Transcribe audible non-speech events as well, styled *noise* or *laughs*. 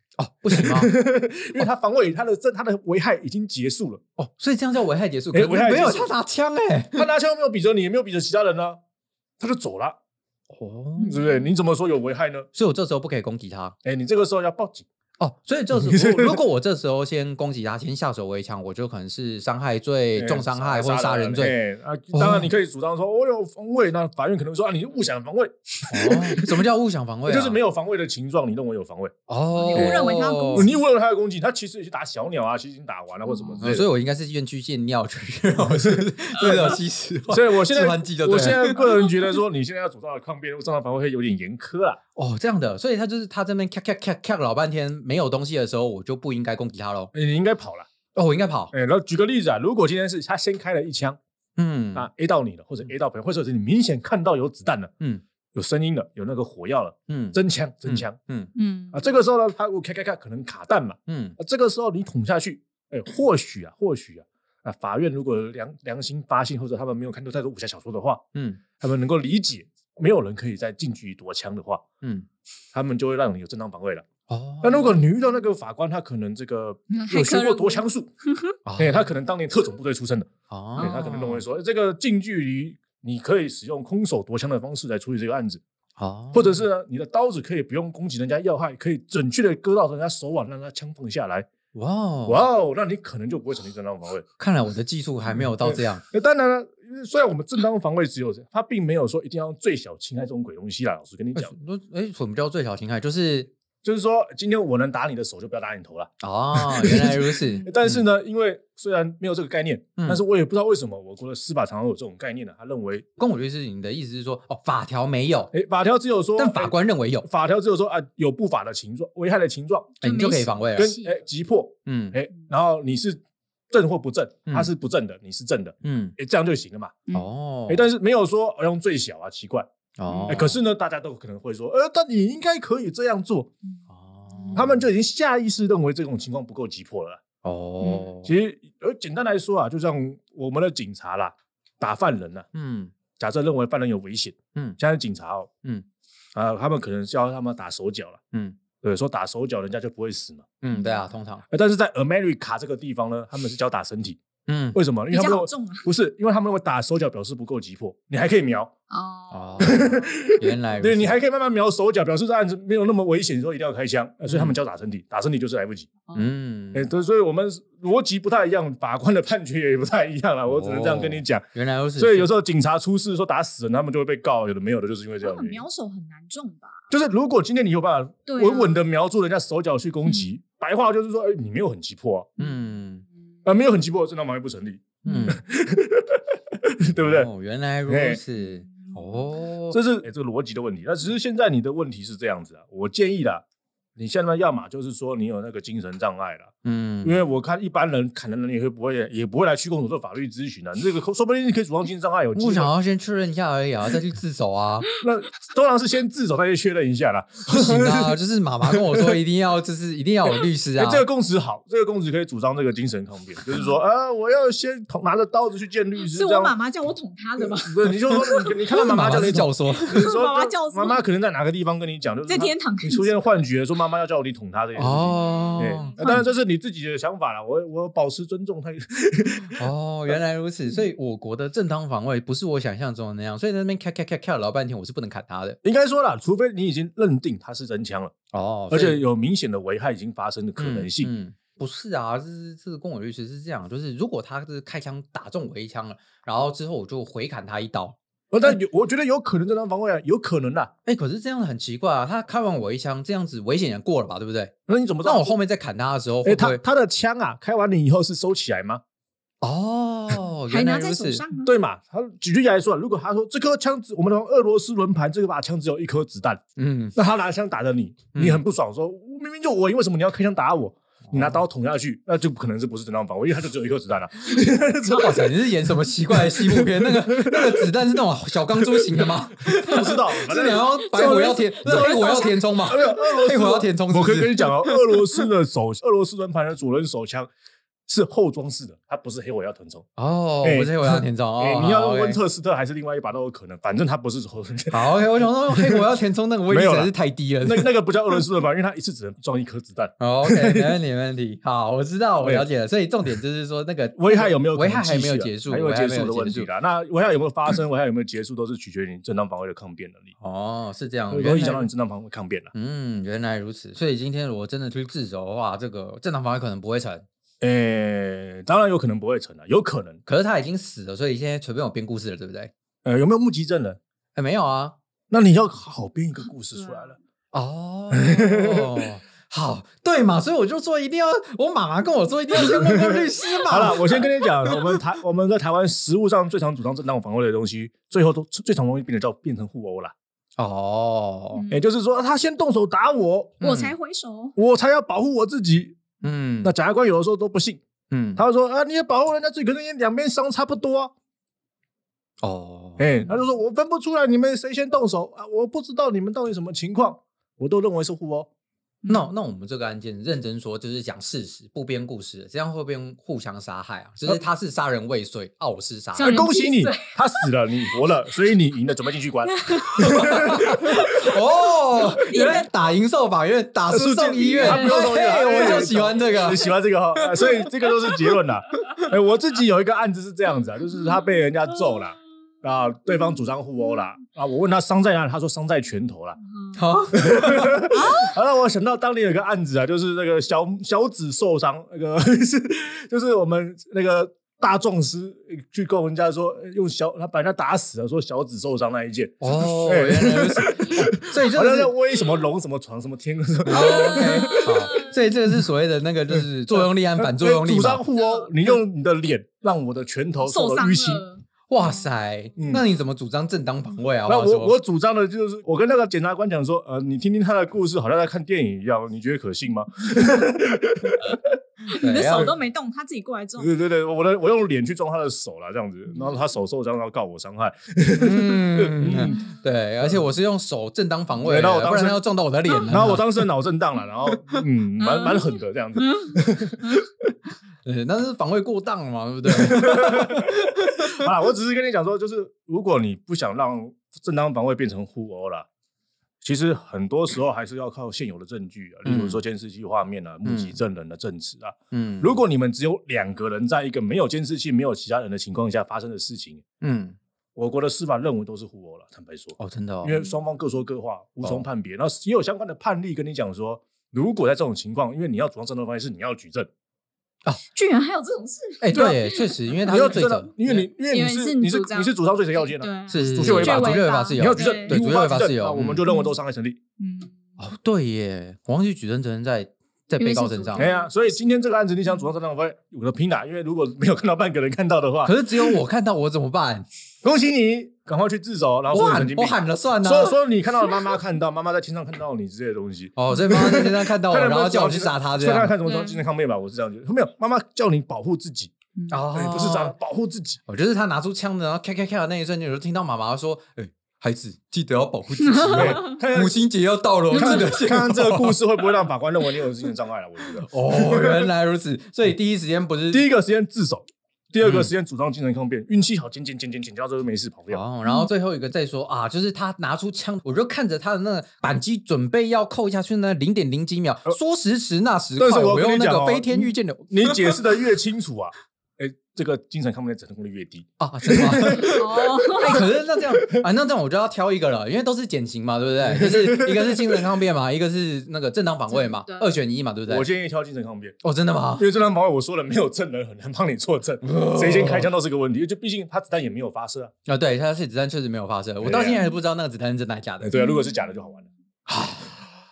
*laughs* 哦不行吗？因为他防卫他的这他的危害已经结束了，哦，所以这样叫危害结束，可哎是危害没结有束他拿枪哎、他拿枪没有比着你，也没有比着其他人呢，他就走了，啊哦，对不对？你怎么说有危害呢？所以我这时候不可以攻击他。哎，你这个时候要报警。哦，所以这 *laughs* 时候如果我这时候先攻击他，先下手为强，我就可能是伤害罪、哎重伤害或者杀人罪。罪。哎啊，当然你可以主张说，我有防卫，那法院可能说啊，你是误想防卫，哦，什么叫误想防卫、啊？就是没有防卫的情状，你认为有防卫，哦，你误认为他要攻你误认为他有攻击，他其实也是打小鸟啊，其实已经打完了或者什么之哦类所以的。我应该是院区见尿去，我 *laughs* 是对了，七十万。所以我现在自换剂就对了我现在个人觉得说，你现在要主张的抗辩正当防卫会有点严苛啦。啊哦，这样的，所以他就是他这边咔咔咔咔老半天没有东西的时候，我就不应该攻击他喽。哎你应该跑了。哦，我应该跑。哎，然后举个例子啊，如果今天是他先开了一枪，嗯啊 A 到你了，或者 A 到朋友，或者是你明显看到有子弹了，嗯有声音了，有那个火药了，嗯真枪真枪嗯嗯啊，这个时候呢，他我咔咔咔可能卡弹嘛，嗯啊，这个时候你捅下去，哎，或许啊，或许啊，啊，法院如果良良心发现，或者他们没有看到太多武侠小说的话，嗯他们能够理解，没有人可以在近距离夺枪的话，嗯。他们就会让你有正当防卫了。哦，那如果你遇到那个法官，他可能这个嗯有学骇客过任务夺枪 *laughs* 术，哦哎，他可能当年特种部队出身的，哦哎，他可能认为说，哎这个近距离你可以使用空手夺枪的方式来处理这个案子，哦，或者是呢，你的刀子可以不用攻击人家要害，可以准确的割到人家手腕，让他枪放下来。哇哦哇哦，那你可能就不会成立正当防卫。看来我的技术还没有到这样。那当然了，虽然我们正当防卫只有这，他并没有说一定要用最小侵害这种鬼东西啦。老实跟你哎 *laughs* 讲，说哎，什么叫最小侵害？就是就是说今天我能打你的手，就不要打你头了。。哦，原来如此但是呢，因为虽然没有这个概念，嗯但是我也不知道为什么我国的司法常常有这种概念呢、啊他认为，跟我就是你的意思是说，哦，法条没有，哎，法条只有说，但法官认为有诶，法条只有说啊，有不法的情状、危害的情状哎，你就可以防卫了跟。是哎急迫，嗯哎，然后你是正或不正，嗯他是不正的，你是正的，嗯，哎，这样就行了嘛。嗯哦哎，，但是没有说哦用最小啊，奇怪。哦哎、，可是呢，大家都可能会说，呃，但你应该可以这样做。哦他们就已经下意识认为这种情况不够急迫了啦。哦，其实，呃，简单来说啊，就像我们的警察啦，打犯人呢、啊嗯假设认为犯人有危险，嗯现在警察哦，嗯啊、他们可能是要他们打手脚了。嗯对，说打手脚人家就不会死嘛。嗯，对啊，通常呃但是在 America 这个地方呢，他们是教打身体，嗯为什么？因为比他们较认好为重啊不是，因为他们认为打手脚表示不够急迫，你还可以瞄，哦 *laughs* 哦，，原来如对你此还可以慢慢瞄手脚，表示这案子没有那么危险，说一定要开枪，呃所以他们教打身体，打身体就是来不及。嗯哎、，对，所以我们逻辑不太一样，法官的判决也不太一样了，我只能这样跟你讲。原来如此。所以有时候警察出事说打死人，他们就会被告，有的没有的，就是因为这他样的们原因。哦瞄手很难中吧？就是如果今天你有办法对啊稳稳的瞄住人家手脚去攻击，白话就是说，哎、你没有很急迫啊，嗯呃，没有很急迫，正当防卫不成立， *laughs* 嗯，对不对？哦，原来如哎此。哦，这是、哎这个逻辑的问题。那只是现在你的问题是这样子啊，我建议啦，你现在要么就是说你有那个精神障碍啦，嗯因为我看一般人砍人也会不会也不会来区公所做法律咨询的、啊你这个说不定你可以主张精神障碍有机我会。想要先确认一下而已啊，再去自首啊，那通常是先自首再去确认一下啦。不行 *laughs* 啊！就是妈妈跟我说，一定要就是一定要有律师啊哎，。这个供词好，这个供词可以主张这个精神抗辩，就是说，啊，我要先捅拿着刀子去见律师，是这我样哦妈妈叫我捅他的吧？不是，你就说你你看到妈妈叫是你捅教，唆，你说妈妈叫什妈么妈可能在哪个地方跟你讲，就是在天堂你出现幻觉，说妈妈要叫你捅她这件事情。对嗯哦，那当然这是你自己的想法啦，我我保持尊重他。哦，原来如此，所以我国的正当防卫不是我想象中的那样，所以在那边咔咔咔咔了老半天，我是不能砍他的。应该说啦，除非你已经认定他是真枪了，哦，而所且以有明显的危害已经发生的可能性，嗯嗯不是啊，这是这个公委律师是这样，就是如果他是开枪打中我一枪了，然后之后我就回砍他一刀。呃但有我觉得有可能正当防卫啊，有可能啦。哎，可是这样很奇怪啊！他开完我一枪，这样子危险也过了吧，对不对？那你怎么知道？那我后面再砍他的时候哎、会不他会？他的枪啊，开完你以后是收起来吗？哦， *laughs* 还原来拿在如手此。上啊吗？对嘛？他举例来说啊，如果他说这颗枪子，我们的俄罗斯轮盘这个把枪只有一颗子弹，嗯，那他拿枪打着你，嗯哦你很不爽说，我明明就我赢，为什么你要开枪打我？你拿刀捅下去，那就可能是不是正当防卫，因为他就只有一颗子 *laughs* 弹了、啊。 *laughs* 哇塞，你是演什么奇怪的西部片？那个那个子弹是那种小钢珠型的吗？不知道， *laughs* 是反正你要白火要填，那黑火要填充吗？没有俄罗斯黑火要填充是我不可以跟是？你讲哦，俄罗斯的手，俄罗斯轮盘的左轮手枪是后装式的，它不是黑火药填充。哦，哎不是黑火要填充哎、哦。你要好用，OK 温彻斯特还是另外一把都有可能，反正它不是后装。好，OK，我想说黑火要填充那个位没置有实啦在是太低了那。那个不叫俄罗斯轮盘，因为它一次只能装一颗子弹。好 OK，没问题，没问题。好，我知道，我对了解了。所以重点就是说，那个哎 *laughs* 危害有没有可危能害还没继续有啊结束，还有危害结没束的有问结题束。啦。那危害有没有发生，危害有没有结束，都是取决于你正当防卫的抗辩能力，哦，是这样。会原影响来到你正当防卫抗辩了。嗯，原来如此。所以今天如果真的去自首的话，这个正当防卫可能不会成。诶，当然有可能不会成啊，有可能。可是他已经死了，所以现在随便我编故事了，对不对？呃，有没有目击证人？哎，没有啊。那你要好编一个故事出来了。 *laughs* 哦，好，对嘛，所以我就说一定要，我妈妈跟我说一定要先问过律师嘛。 *laughs* 好了，我先跟你讲，我们台 *laughs* 我们在台湾实务上最常主张正当防卫的东西，最后都最常容易变得叫变成互殴啦。哦，嗯也就是说，啊他先动手打我，我才回手，我才要保护我自己。嗯，那检察官有的时候都不信，嗯，他就说啊，你也保护人家自己，可是你两边伤差不多啊。哦，哎、他就说我分不出来你们谁先动手啊，我不知道你们到底什么情况，我都认为是互殴。那那我们这个案件认真说，就是讲事实，不编故事，这样会不会互相杀害啊？呃就是他是杀人未遂，啊，我是杀这哎人样恭喜你人气，他死了，你活 *laughs* 了，所以你赢了，准备进去关。哦，原来打赢受法院，打输送医院，啊不用送医院嘿哎我就喜欢这个你。喜欢这 *laughs* 个哈、啊所以这个都是结论啦。哎，我自己有一个案子是这样子啊，就是他被人家揍啦，啊，对方主张互殴啦，嗯啊，我问他伤在哪里，他说伤在拳头啦。嗯好，好了，我想到当年有个案子啊，就是那个小小子受伤，那个是就是我们那个大壮师去跟人家说，呃用小他把人家打死了，说小子受伤那一件，哦，原来如此， *laughs* 所以这好个像是在威什么龙什么床什么天，哦 OK，好， *laughs* 嗯所以这个是所谓的那个就是作用力和反作用力主嘛张。互殴，你用你的脸让我的拳头受哦了受伤淤青。了，哇塞，嗯那你怎么主张正当防卫啊？那话说我我主张的就是，我跟那个检察官讲说，呃，你听听他的故事，好像在看电影一样，你觉得可信吗？对你的要手都没动，他自己过来撞，对对对，我的我用脸去撞他的手了，这样子，然后他手受伤，然后告我伤害。 *laughs* 嗯，嗯，对，而且我是用手正当防卫对那我的，当时不然他要撞到我的脸 *laughs* 了。然后我当时脑震荡了，然后嗯，蛮蛮狠的这样子。对，那嗯是防卫过当嘛，对不对？ *laughs* 好啦，我只是跟你讲说，就是如果你不想让正当防卫变成互殴啦，其实很多时候还是要靠现有的证据啊，例如说监视器画面啊、目击证人的证词啊。嗯，如果你们只有两个人在一个没有监视器、没有其他人的情况下发生的事情，嗯，我国的司法认为都是互殴了。坦白说，哦，真的哦因，为双方各说各话，无从判别。然后也有相关的判例跟你讲说，如果在这种情况，因为你要主张正当防卫，是你要举证，居然还有这种事，哎，对啊对，确实，因为他你要是罪举证者啊，，因为你因为因你为是是你是主张你是主张罪谁要件啊，对，是主确为法主确为法，主是有，确为法你要举证，对，你主无确为法法举是证，有，那我嗯们就认为都伤害成立。嗯，哦，对耶，我忘记举证责任在在因为被是告主身上张哎，呀，所以今天这个案子，你想主张正当防卫，有的拼啦，因为如果没有看到半个人看到的话可，是只有我看到，我怎么办？恭喜你，赶快去自首，然后我说你神喊经我病。喊了算啊呐。说说你看到了妈妈看到，妈妈在天上看到你之类的东西。 *laughs* 哦，所以妈妈在街上 *laughs* 看到我，看能然不能后叫我去找杀他这看看样。看什么时候精神抗妹吧，我是这样觉得。没有，妈妈叫你保护自己，哦哎，不是杀，保护自己。我就是他拿出枪的，然后咔咔咔的那一瞬间，我就听到妈妈说：“哎，孩子，记得要保护自 *laughs* 己 *laughs* 哦，看看母亲节要到了哦，记 *laughs* 得看先看这个故事会不会让法官认为你有精神障碍了？我觉 *laughs* 得，哦，原来如此，所以第一时间不是第一个时间自首，第嗯二个时间主张精神抗辩，运气好，捡捡捡捡捡到之后没事跑掉。哦，然后最后一个再说啊，就是他拿出枪，我就看着他的那个扳机准备要扣下去那零点零几呃秒，说时迟那时快，但是我我要跟用那你讲个哦飞天御剑的 *laughs* 你解释的越清楚啊，哎，这个精神抗辩的成功率越低。啊，真的吗？ *laughs* 哦，哎，可是那这样啊，那这样我就要挑一个了，因为都是减刑嘛，对不对？就是一个是精神抗辩嘛，一个是那个正当防卫嘛对，二选一嘛，对不我对？建议挑精神抗辩，哦，真的吗？因为这张防卫我说了，没有证人很难帮你 *laughs* 作证，哦谁先开枪都是个问题，就毕竟他子弹也没有发射啊。啊，对，他是子弹确实没有发射，我对到啊现在还不知道那个子弹是真的还是假的哎。对啊，如果是假的就好玩了。 *laughs*